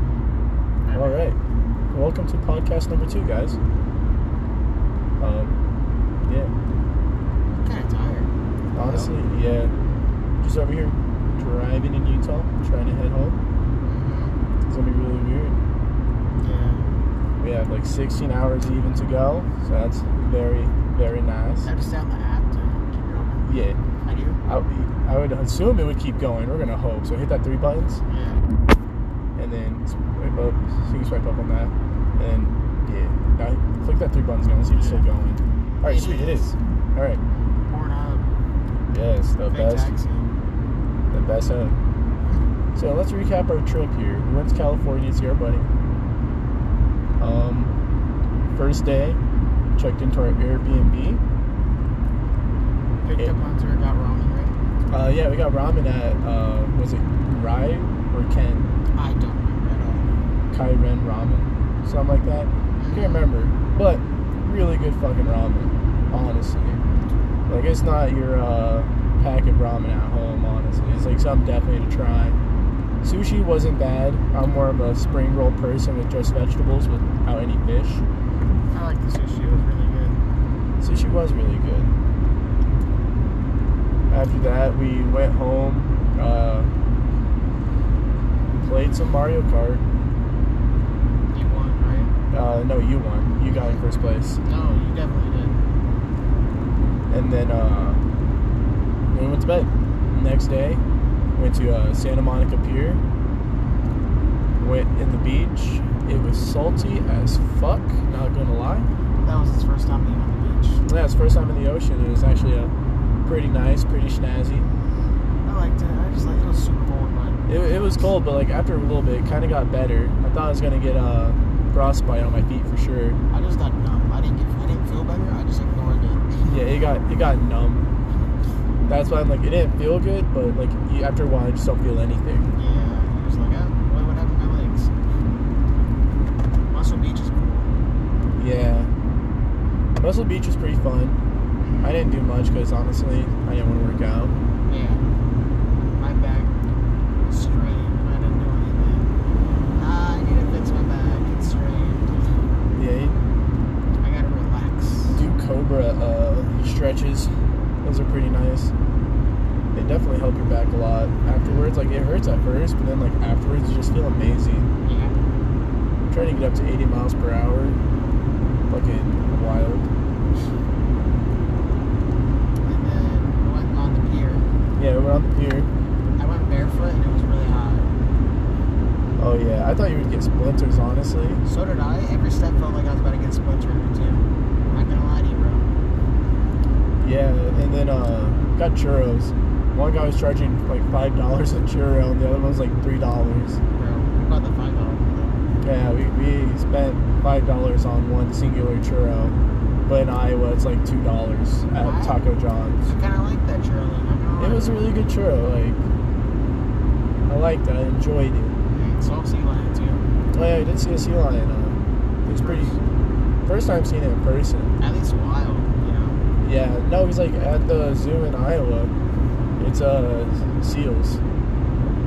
welcome to podcast number two, guys. Um, yeah, I'm kind of tired. honestly, yeah. Just over here driving in Utah, trying to head home. Mhm. It's gonna be really weird. Yeah. We have like 16 hours even to go, so that's very, very nice. I just down the app to keep it open. Yeah, I do. I, I would assume it would keep going. We're gonna hope. So hit that three buttons, Yeah. and then swipe up. So you can swipe up on that, and yeah, now click that three buttons again. Let's see if it's still going. All right, It sweet, it is. is. All right, Pornhub. yes, the Fake best, taxi. the best. Huh? So let's recap our trip here. We went to California to see our buddy. Um, first day, checked into our Airbnb. Picked It- up on tour, got wrong, Uh, yeah, we got ramen at uh, was it Rai or Ken right? I don't remember at all. Kai Ren Ramen, something like that. Can't remember, but really good fucking ramen, honestly. Like it's not your uh, packet ramen at home, honestly. It's like something definitely to try. Sushi wasn't bad. I'm more of a spring roll person with just vegetables without any fish. I like the sushi. It was really good. Sushi was really good. After that, we went home, uh, played some Mario Kart. You won, right? Uh, no, you won. You got in first place. No, you definitely did. And then uh, we went to bed. Next day, went to uh, Santa Monica Pier. Went in the beach. It was salty as fuck. Not gonna lie. That was his first time being on the beach. Yeah, it's the first time in the ocean. It was actually uh pretty nice, pretty schnazzy. I liked it. I just like it was super cold, but It, it was cold, but like after a little bit, it kind of got better. I thought I was gonna get uh, frostbite on my feet for sure. I just got numb. I didn't get, I didn't feel better. I just ignored it. Yeah, it got it got numb. That's why I'm like it didn't feel good, but like you- after a while, I just don't feel anything. Yeah, it was like, oh, what, what happened to my legs? Muscle Beach is cool. Yeah, Muscle Beach was pretty fun. I didn't do much because honestly, I didn't want to work out. Yeah, my back was strained. I didn't do anything. Ah, I need to fix my back. It's strained. Yeah, you I gotta relax. do Cobra uh, stretches. Those are pretty nice. They definitely help your back a lot. Afterwards, like it hurts at first, but then like afterwards, you just feel amazing. Yeah, trying to get up to 80 miles per hour. Fucking wild. and then went on the pier. Yeah, we were on the pier. I went barefoot and it was really hot. Oh yeah, I thought you would get splinters, honestly. So did I. Every step felt like I was about to get splintered in two. Not gonna lie to you, bro. Yeah, and then uh, got churros. One guy was charging like five dollars a churro, and the other one was like three dollars. Bro, we bought the five dollar one. Yeah, we, we spent five dollars on one singular churro, but in Iowa it's like two dollars at Taco I John's. kind of like that churro. Like, I'm gonna It lie. was a really good churro. Like I liked it. I enjoyed it. And salt sea lion too. Oh yeah, I did see a sea lion. Uh, it was pretty. First time seeing it in person. At least wild, you know. Yeah, no, it was like at the zoo in Iowa. It's uh seals.